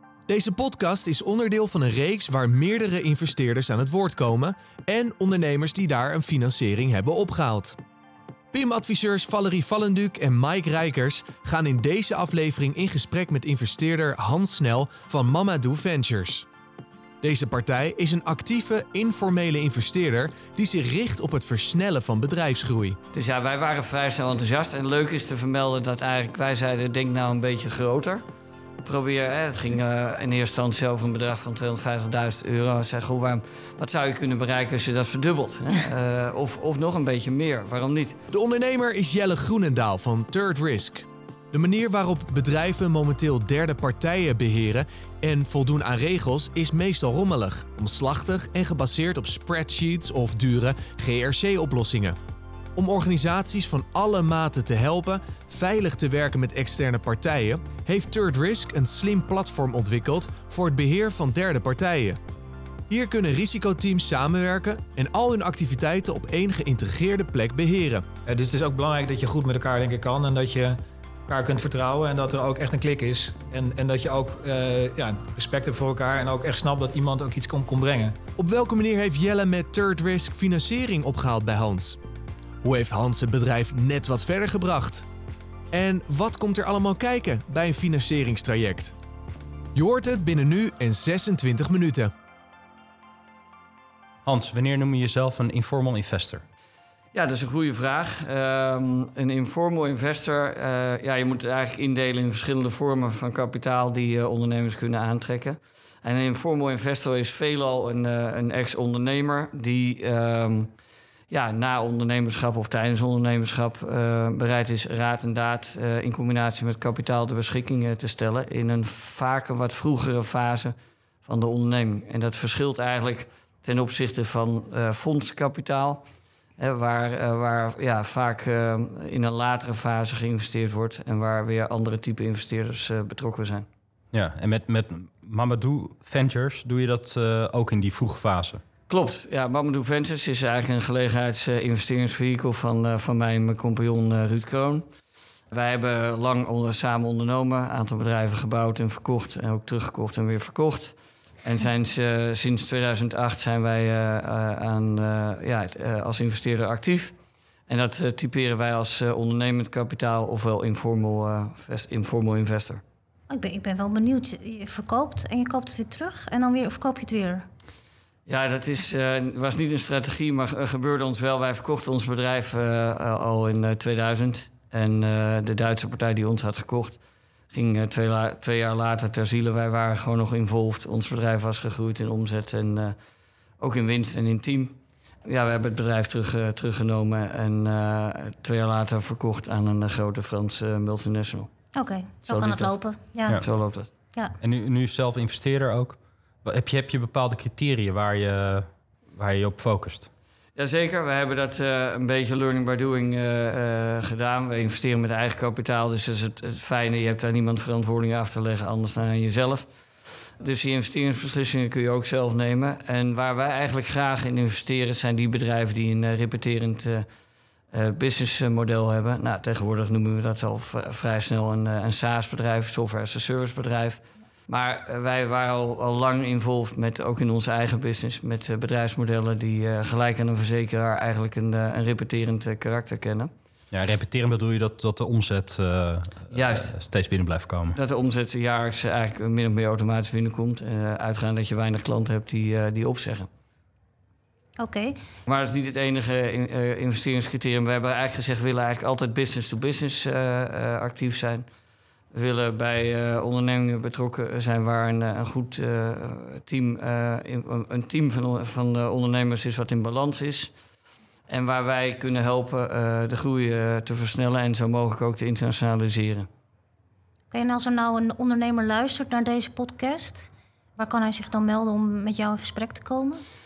Deze podcast is onderdeel van een reeks waar meerdere investeerders aan het woord komen en ondernemers die daar een financiering hebben opgehaald. PIM-adviseurs Valerie Vallenduk en Mike Rijkers gaan in deze aflevering in gesprek met investeerder Hans Snel van Mamadou Ventures. Deze partij is een actieve, informele investeerder die zich richt op het versnellen van bedrijfsgroei. Dus ja, wij waren vrij snel enthousiast. En leuk is te vermelden dat eigenlijk wij zeiden, denk nou een beetje groter. Probeer, hè, het ging eh, in eerste instantie over een bedrag van 250.000 euro. Zeg, hoe, waarom, wat zou je kunnen bereiken als je dat verdubbelt? Hè? Eh, of, of nog een beetje meer, waarom niet? De ondernemer is Jelle Groenendaal van Third Risk. De manier waarop bedrijven momenteel derde partijen beheren en voldoen aan regels is meestal rommelig, omslachtig en gebaseerd op spreadsheets of dure GRC-oplossingen. Om organisaties van alle maten te helpen veilig te werken met externe partijen, heeft Third Risk een slim platform ontwikkeld voor het beheer van derde partijen. Hier kunnen risicoteams samenwerken en al hun activiteiten op één geïntegreerde plek beheren. Dus het is ook belangrijk dat je goed met elkaar denken kan en dat je elkaar kunt vertrouwen en dat er ook echt een klik is. En, en dat je ook uh, ja, respect hebt voor elkaar en ook echt snapt dat iemand ook iets kon, kon brengen. Op welke manier heeft Jelle met Third Risk financiering opgehaald bij Hans? Hoe heeft Hans het bedrijf net wat verder gebracht? En wat komt er allemaal kijken bij een financieringstraject? Je hoort het binnen nu en 26 minuten. Hans, wanneer noem je jezelf een informal investor? Ja, dat is een goede vraag. Um, een informal investor, uh, ja, je moet het eigenlijk indelen in verschillende vormen van kapitaal die uh, ondernemers kunnen aantrekken. En een informal investor is veelal een, uh, een ex-ondernemer die um, ja, na ondernemerschap of tijdens ondernemerschap bereid is raad en daad in combinatie met kapitaal de beschikking te stellen in een vaak een wat vroegere fase van de onderneming. En dat verschilt eigenlijk ten opzichte van fondskapitaal waar uh, waar ja, vaak uh, in een latere fase geïnvesteerd wordt en waar weer andere type investeerders uh, betrokken zijn. Ja, en met, met Mamadou Ventures doe je dat ook in die vroege fase? Klopt, ja. Mamadou Ventures is eigenlijk een gelegenheidsinvesteringsvehikel van, van mij en mijn compagnon Ruud Kroon. Wij hebben lang onder, samen ondernomen, een aantal bedrijven gebouwd en verkocht en ook teruggekocht en weer verkocht. En sinds, uh, sinds 2008 zijn wij uh, aan, ja, als investeerder actief. En dat typeren wij als ondernemend kapitaal ofwel informal, informal investor. Oh, ik ben, ik ben wel benieuwd. Je verkoopt en je koopt het weer terug en dan weer verkoop je het weer. Ja, dat is, was niet een strategie, maar gebeurde ons wel. Wij verkochten ons bedrijf al in 2000. En de Duitse partij die ons had gekocht, ging uh, twee, twee, jaar later ter ziele. Wij waren gewoon nog involved. Ons bedrijf was gegroeid in omzet en uh, ook in winst en in team. Ja, we hebben het bedrijf terug, uh, teruggenomen en twee jaar later verkocht aan een grote Franse multinational. Oké, okay, zo, zo, kan het lopen. Ja. ja. Zo loopt het. Ja. En nu, nu zelf investeerder ook. Heb je, heb je bepaalde criteria waar je, waar je op focust? Jazeker, we hebben dat uh, een beetje learning by doing uh, uh, gedaan. We investeren met eigen kapitaal, dus dat is het, fijne. Je hebt daar niemand verantwoording af te leggen, anders dan jezelf. Dus die investeringsbeslissingen kun je ook zelf nemen. En waar wij eigenlijk graag in investeren, zijn die bedrijven die een repeterend businessmodel hebben. Nou, tegenwoordig noemen we dat al vrij snel een, een SaaS-bedrijf, software as a service bedrijf. Maar eh, wij waren al, al lang involved met, ook in onze eigen business, met uh, bedrijfsmodellen die uh, gelijk aan een verzekeraar eigenlijk een, uh, een repeterend karakter kennen. Ja, repeteren bedoel je dat, dat de omzet Juist. steeds binnen blijft komen? Dat de omzet jaarlijks eigenlijk min of meer automatisch binnenkomt. uitgaan dat je weinig klanten hebt die, die opzeggen. Oké. Okay. Maar dat is niet het enige investeringscriterium. We hebben eigenlijk gezegd, we willen eigenlijk altijd business-to-business -business, actief zijn. Willen bij uh, ondernemingen betrokken zijn waar een, een goed uh, team, uh, een team van, van ondernemers is wat in balans is. En waar wij kunnen helpen de groei te versnellen en zo mogelijk ook te internationaliseren. Oké, en als er nou een ondernemer luistert naar deze podcast, waar kan hij zich dan melden om met jou in gesprek te komen?